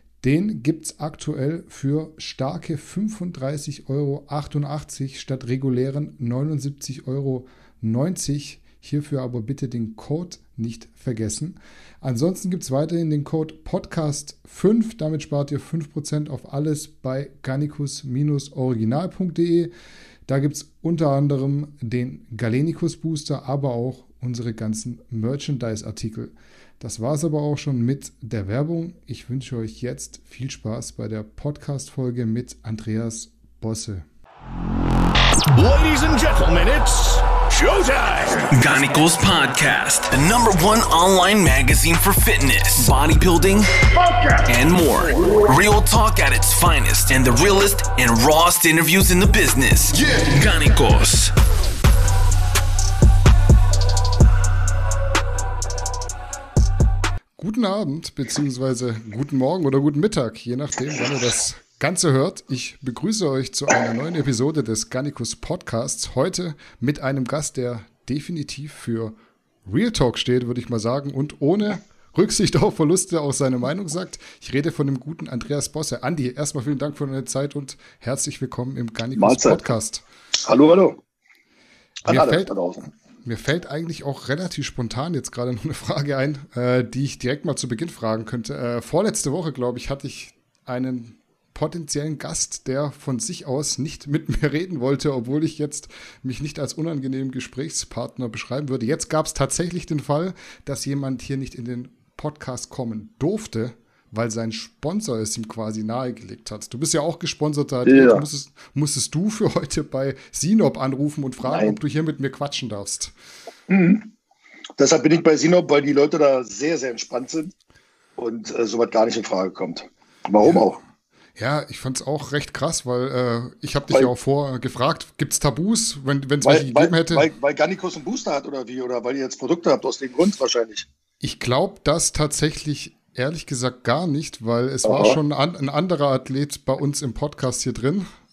Den gibt es aktuell für starke 35,88 Euro statt regulären 79,90 Euro. Hierfür aber bitte den Code nicht vergessen. Ansonsten gibt es weiterhin den Code Podcast5. Damit spart ihr 5% auf alles bei garnicus-original.de. Da gibt es unter anderem den Galenicus Booster, aber auch unsere ganzen Merchandise-Artikel. Das war es aber auch schon mit der Werbung. Ich wünsche euch jetzt viel Spaß bei der Podcast-Folge mit Andreas Bosse. Ladies and Gentlemen, it's Showtime! Ganicos Podcast, the number one online magazine for fitness, bodybuilding, and more. Real talk at its finest, and the realest and rawest interviews in the business. Yeah. Ganicos. Guten Abend, beziehungsweise guten Morgen oder guten Mittag, je nachdem, wann ihr das Ganze hört. Ich begrüße euch zu einer neuen Episode des Garnicus Podcasts. Heute mit einem Gast, der definitiv für Real Talk steht, würde ich mal sagen, und ohne Rücksicht auf Verluste auch seine Meinung sagt. Ich rede von dem guten Andreas Bosse. Andi, erstmal vielen Dank für deine Zeit und herzlich willkommen im Mahlzeit. Podcast. Hallo, hallo. Mir fällt, da draußen. Mir fällt eigentlich auch relativ spontan jetzt gerade noch eine Frage ein, äh, die ich direkt mal zu Beginn fragen könnte. Äh, vorletzte Woche, glaube ich, hatte ich einen potenziellen Gast, der von sich aus nicht mit mir reden wollte, obwohl ich jetzt mich nicht als unangenehmen Gesprächspartner beschreiben würde. Jetzt gab es tatsächlich den Fall, dass jemand hier nicht in den Podcast kommen durfte, weil sein Sponsor es ihm quasi nahegelegt hat. Du bist ja auch gesponserter Athlet. Ja. Musstest, musstest du für heute bei Sinop anrufen und fragen, Nein. ob du hier mit mir quatschen darfst. Deshalb bin ich bei Sinop, weil die Leute da sehr, sehr entspannt sind und äh, sowas gar nicht in Frage kommt. Warum auch? Ja, ich fand es auch recht krass, weil äh, ich habe dich ja auch vor gefragt, gibt es Tabus, wenn es welche gegeben hätte? weil, weil Garnicus einen Booster hat oder wie? Oder weil ihr jetzt Produkte habt, aus dem Grund wahrscheinlich. Ich glaube das tatsächlich ehrlich gesagt gar nicht, weil es Aha. war schon ein, ein anderer Athlet bei uns im Podcast hier drin